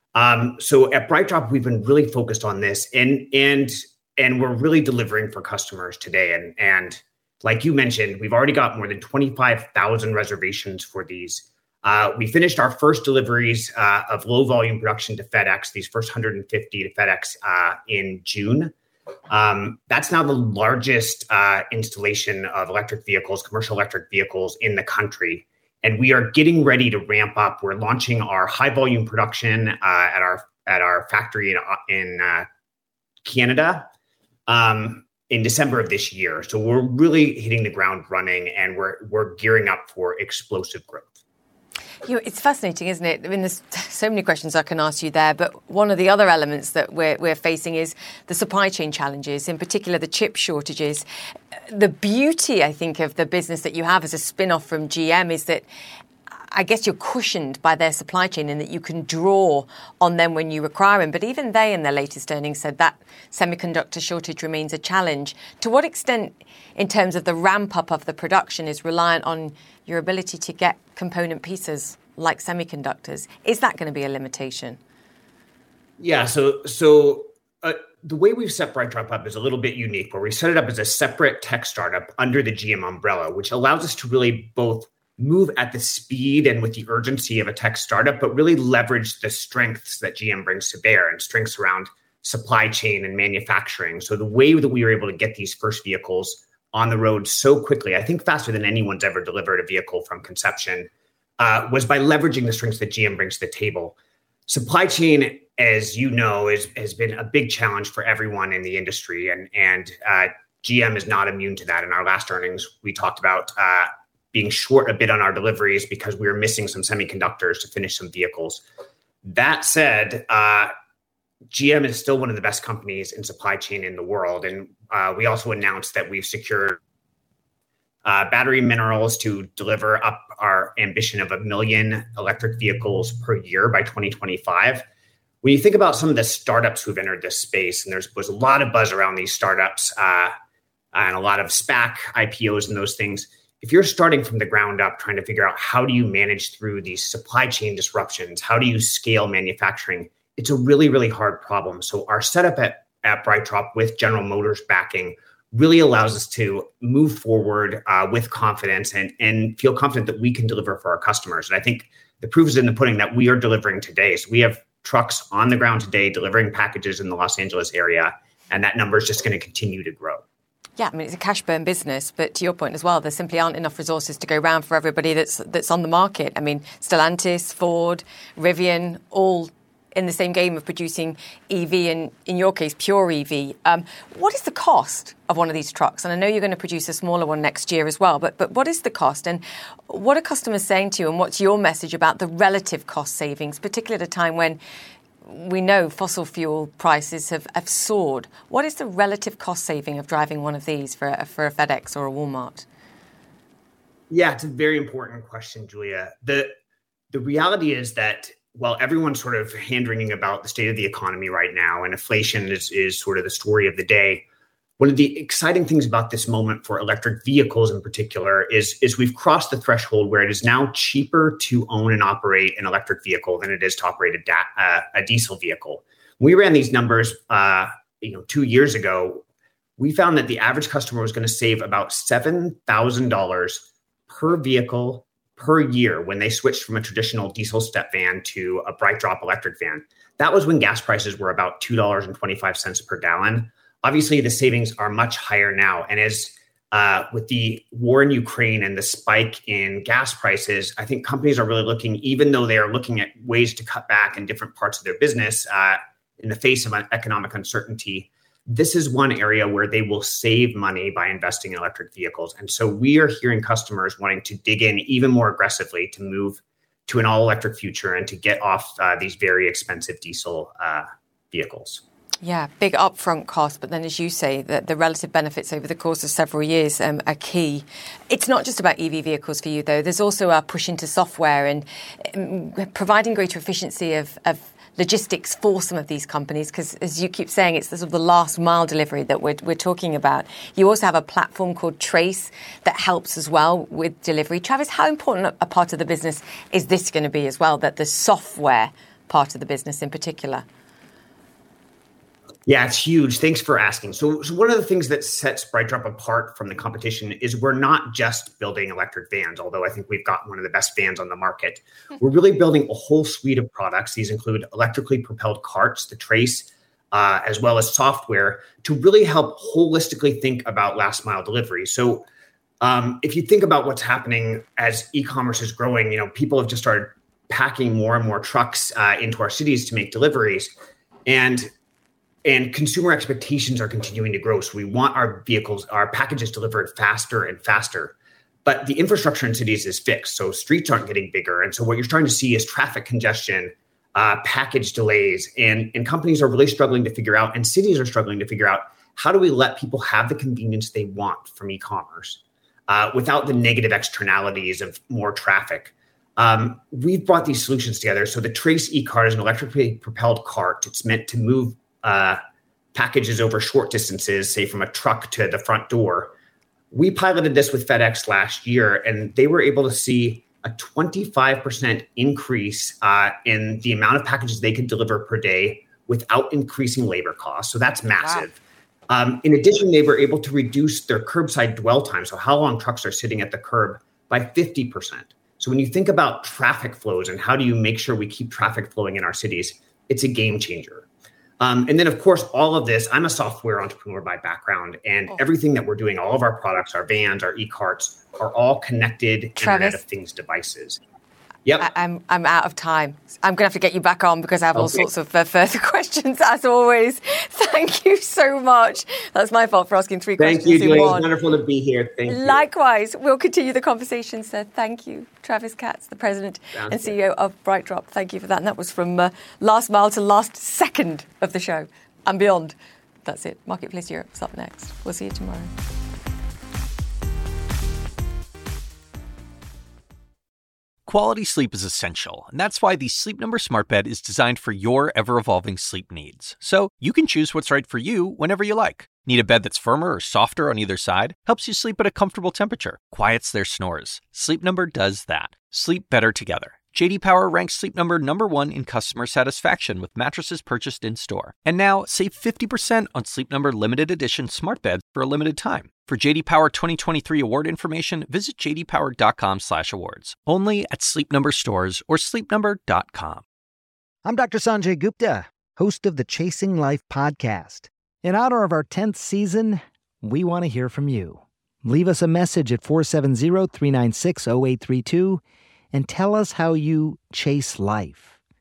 Um, so at BrightDrop, we've been really focused on this, and and and we're really delivering for customers today, and and like you mentioned, we've already got more than 25,000 reservations for these. Uh, we finished our first deliveries uh, of low volume production to FedEx, these first 150 to FedEx uh, in June. Um, that's now the largest uh, installation of electric vehicles, commercial electric vehicles in the country. And we are getting ready to ramp up. We're launching our high volume production uh, at our at our factory in, in uh, Canada. Um, in December of this year. So we're really hitting the ground running and we're we're gearing up for explosive growth. You know, it's fascinating, isn't it? I mean, there's so many questions I can ask you there, but one of the other elements that we're, we're facing is the supply chain challenges, in particular the chip shortages. The beauty, I think, of the business that you have as a spin off from GM is that I guess you're cushioned by their supply chain in that you can draw on them when you require them. But even they, in their latest earnings, said that semiconductor shortage remains a challenge. To what extent, in terms of the ramp up of the production, is reliant on your ability to get component pieces like semiconductors? Is that going to be a limitation? Yeah. So, so. Uh, the way we've set BrightDrop up is a little bit unique, where we set it up as a separate tech startup under the GM umbrella, which allows us to really both move at the speed and with the urgency of a tech startup, but really leverage the strengths that GM brings to bear and strengths around supply chain and manufacturing. So the way that we were able to get these first vehicles on the road so quickly, I think faster than anyone's ever delivered a vehicle from conception, uh, was by leveraging the strengths that GM brings to the table. Supply chain, as you know, is, has been a big challenge for everyone in the industry, and and uh, GM is not immune to that. In our last earnings, we talked about uh, being short a bit on our deliveries because we were missing some semiconductors to finish some vehicles. That said, uh, GM is still one of the best companies in supply chain in the world. And uh, we also announced that we've secured uh, battery minerals to deliver up our ambition of a million electric vehicles per year by 2025. When you think about some of the startups who've entered this space, and there's was a lot of buzz around these startups uh, and a lot of SPAC IPOs and those things if you're starting from the ground up trying to figure out how do you manage through these supply chain disruptions how do you scale manufacturing it's a really really hard problem. So our setup at, at BrightDrop with general motors backing really allows us to move forward uh, with confidence and, and feel confident that we can deliver for our customers. And i think the proof is in the pudding that we are delivering today. So we have trucks on the ground today delivering packages in the los angeles area and that number is just going to continue to grow yeah, I mean it's a cash burn business, but to your point as well, there simply aren't enough resources to go around for everybody that's that's on the market. I mean, Stellantis, Ford, Rivian, all in the same game of producing EV and in your case pure EV. Um, what is the cost of one of these trucks? And I know you're going to produce a smaller one next year as well, but but what is the cost and what are customers saying to you and what's your message about the relative cost savings, particularly at a time when we know fossil fuel prices have, have soared. What is the relative cost saving of driving one of these for a, for a FedEx or a Walmart? Yeah, it's a very important question, Julia. The the reality is that while everyone's sort of hand wringing about the state of the economy right now, and inflation is, is sort of the story of the day, one of the exciting things about this moment for electric vehicles in particular is, is we've crossed the threshold where it is now cheaper to own and operate an electric vehicle than it is to operate a, da- uh, a diesel vehicle. we ran these numbers uh, you know, two years ago. We found that the average customer was going to save about $7,000 per vehicle per year when they switched from a traditional diesel step van to a BrightDrop electric van. That was when gas prices were about $2.25 per gallon. Obviously, the savings are much higher now. And as uh, with the war in Ukraine and the spike in gas prices, I think companies are really looking, even though they are looking at ways to cut back in different parts of their business uh, in the face of economic uncertainty. This is one area where they will save money by investing in electric vehicles. And so we are hearing customers wanting to dig in even more aggressively to move to an all electric future and to get off uh, these very expensive diesel uh, vehicles. Yeah, big upfront cost, but then as you say, the, the relative benefits over the course of several years um, are key. It's not just about EV vehicles for you, though. There's also a push into software and um, providing greater efficiency of, of logistics for some of these companies because as you keep saying it's the sort of the last mile delivery that we're, we're talking about you also have a platform called trace that helps as well with delivery travis how important a part of the business is this going to be as well that the software part of the business in particular yeah, it's huge. Thanks for asking. So, so one of the things that sets BrightDrop apart from the competition is we're not just building electric vans, although I think we've got one of the best vans on the market. We're really building a whole suite of products. These include electrically propelled carts, the Trace, uh, as well as software to really help holistically think about last mile delivery. So, um, if you think about what's happening as e-commerce is growing, you know, people have just started packing more and more trucks uh, into our cities to make deliveries, and and consumer expectations are continuing to grow. So we want our vehicles, our packages delivered faster and faster. But the infrastructure in cities is fixed, so streets aren't getting bigger, and so what you're starting to see is traffic congestion, uh, package delays, and and companies are really struggling to figure out, and cities are struggling to figure out how do we let people have the convenience they want from e-commerce uh, without the negative externalities of more traffic. Um, we've brought these solutions together. So the Trace e-cart is an electrically propelled cart. It's meant to move uh, packages over short distances, say from a truck to the front door. We piloted this with FedEx last year, and they were able to see a 25% increase uh, in the amount of packages they could deliver per day without increasing labor costs. So that's massive. Wow. Um, in addition, they were able to reduce their curbside dwell time, so how long trucks are sitting at the curb, by 50%. So when you think about traffic flows and how do you make sure we keep traffic flowing in our cities, it's a game changer. Um, and then, of course, all of this, I'm a software entrepreneur by background, and oh. everything that we're doing, all of our products, our vans, our e carts, are all connected Travis, Internet of Things devices. Yep. I, am I'm, I'm out of time. I'm going to have to get you back on because I have okay. all sorts of uh, further questions as always. Thank you so much. That's my fault for asking three Thank questions Thank you, one. It's wonderful to be here. Thank you. Likewise, we'll continue the conversation, sir. Thank you. Travis Katz, the president Sounds and CEO good. of BrightDrop. Thank you for that. And that was from uh, last mile to last second of the show and beyond. That's it. Marketplace Europe's up next. We'll see you tomorrow. Quality sleep is essential, and that's why the Sleep Number Smart Bed is designed for your ever evolving sleep needs. So you can choose what's right for you whenever you like. Need a bed that's firmer or softer on either side? Helps you sleep at a comfortable temperature, quiets their snores. Sleep Number does that. Sleep better together. JD Power ranks Sleep Number number 1 in customer satisfaction with mattresses purchased in-store. And now, save 50% on Sleep Number limited edition smart beds for a limited time. For JD Power 2023 award information, visit jdpower.com/awards. Only at Sleep Number stores or sleepnumber.com. I'm Dr. Sanjay Gupta, host of the Chasing Life podcast. In honor of our 10th season, we want to hear from you. Leave us a message at 470-396-0832 and tell us how you chase life.